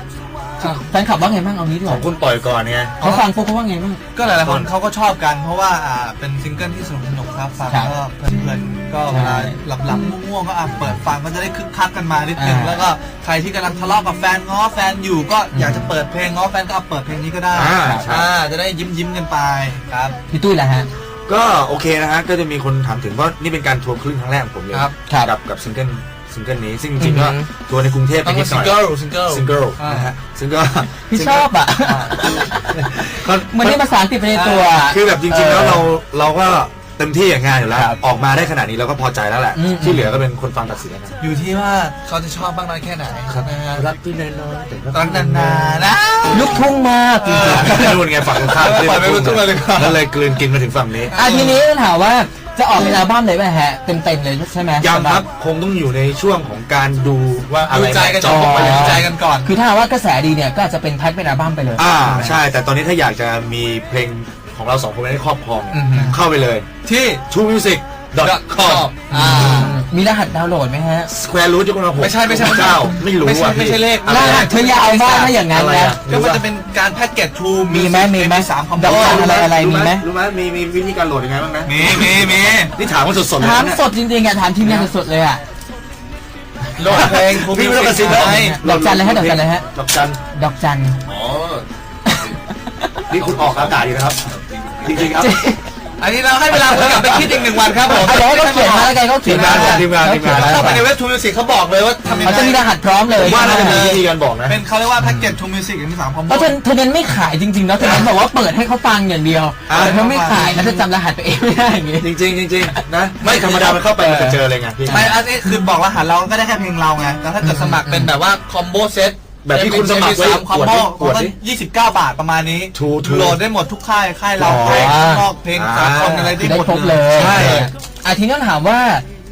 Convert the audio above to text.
แฟนคลับว่าไงบ้างเอานี้ดีกขอว่างคุณปล่อยก่อนไง เขาฟังปุ๊บเขาว่าไงบ้าง ก็หลายๆคนเขาก็ชอบกันเพราะว่าอ่าเป็นซิงเกิลที่สนุกสนุก ครับฟังครับก็เพลินๆก็เวลาใช่หลับๆง่วงๆก็อะเปิดฟังก็จะได้คึกคักกันมานิดนึงอ่า แล้วก็ใครที่กำลังทะเลาะกับแฟนง้อแฟนอยู่ก็อยากจะเปิดเพลงง้อแฟนก็เอาเปิดเพลงนี้ก็ได้อ่าใช่ อ่าจะได้ยิ้มยิ้มๆกันไปครับพี่ตุ้ยแหละฮะ ก็โอเคนะฮะ ก็จะมีคนถามถึงว่านี่เป็นการทัวร์ครึ่งครั้งแรกของผมเลยครับ ครับกับกับซิงเกิลซิงเกิลนี้ ซึ่งจริงๆก็อือฮึทัวร์ในกรุงเทพไปต้องนิเป็ดนหซิน่งอยเกิลซิงเกิล ซิงเกิลอ่าน นะฮะซึ่งก็พี่ชอบอะก็เหมันได้ภาษาอังกฤษไปในตัว คือแบบจริงๆแล้วเออเราเราก็ เต็มที่อย่างงานอยู่แล้วครับออกมาได้ขนาดนี้เราก็พอใจแล้วแหละอืมที่เหลือก็เป็นคนฟังตัดสินแล้วนะอยู่ที่ว่าเขาจะชอบบ้างน้อยแค่ไหนครับนะฮะรักที่น้อยๆแต่ก็ตอนนานๆนะ ลูกทุ่งมากจริงๆนู่นไงฝั่งตรงข้ามเออปล่อยไปลูกทุ่งเลยดีกว่าแล้วเลยกลืนกินมาถึงฝั่งนี้อะทีนี้ต้องถามว่าจะออกเป็นอัลบั้มเลยไหมฮะ เต็มๆเลยใช่ไหมยังครับคงต้องอยู่ในช่วงของการดูว่าอะดูไรใจกันจก่ออนไปดูใจกันก่อน คือถ้าหากว่ากระแสดีเนี่ยก็อาจจะเป็นแพ็คเป็นอัลบั้มไปเลย อ่าใช่ แต่ตอนนี้ถ้าอยากจะมีเพลง ของเราสองคนไม่ได้ครอบครองอือฮึ เข้าไปเลยที่ทูมิวสิก com อ่า มีรหัสดาวน์โหลดไหมฮะ square root ยกกำลังหกไม่ใช่ไม่ใช่เก้าไม่รู้ไม่ใช่อะไม่ใช่เลข อะรไรหัสอะเธอยาวมากถ้าอย่างนั้นอะไรนะอะก็มันจะเป็นการแพ็กเกจทูมีไหมมีไหมสามคอมโบดอกจันอะไรอะไรรู้มีไหม รู้ไหมมีมีวิธีการโหลดยังไงบ้างนะมีมีมีนี่ถามมาสดๆเลยถามนะเนี่ย สดจริงๆอะถามทีมงานสดๆเลยอะ โหลดเพลงทูพี่ไม่ต้องกระซิบไนะดอกจันเลยฮะดอกจันเลยฮะ ดอกจันดอกจัน อ๋อ นี่คุณออกอากาศอยู่นะครับ จริงๆครับ อันนี้เราให้เวลาคุณกลับไปคิดอีกหนึ่งวันครับผมอะเดี๋ยวให้เขาเขียนมาแล้วกันเขาเขียนมาทีมงานทีมงาน เข้าไปในเว็บทูมิวสิกเขาบอกเลยว่าทำยังเขาจะมีไงรหัสพร้อมเลยผมว่าน่าจะมีวิธีการบอกนะ เป็นเขาเรียกว่าแพ็กเกจทูมิวสิกมีสามคอมโบ เพราะฉะนั้นเธอเน้นไม่ขายจริงๆเนาะเธอเน้นบอกว่าเปิดให้เขาฟังอย่างเดียวอ่า แต่เธอไม่ขายแล้วเธอจำรหัสตัวเองไม่ได้อย่างงี้จริงๆจริงๆนะไม่ธรรมดามันเข้าไปมันจะเจอเลยไงพี่ ไม่อันนี้คือบอกรหัสเราก็ได้แค่เพลงเราไง แต่ถ้าเกิดสมัครเป็นแบบว่าคอมโบเซต แบบที่คุณสมัครไว้สามคอมโบขวดดิ ยี่สิบเก้าบาทประมาณนี้ถูกถูกโหลดได้หมดทุกค่าย ค่ายเราอ๋อเพลงข้างนอกเพลงสากลอะไรคือได้ได้หมดครบเลยใช่ อาทีนี้ต้องถามว่า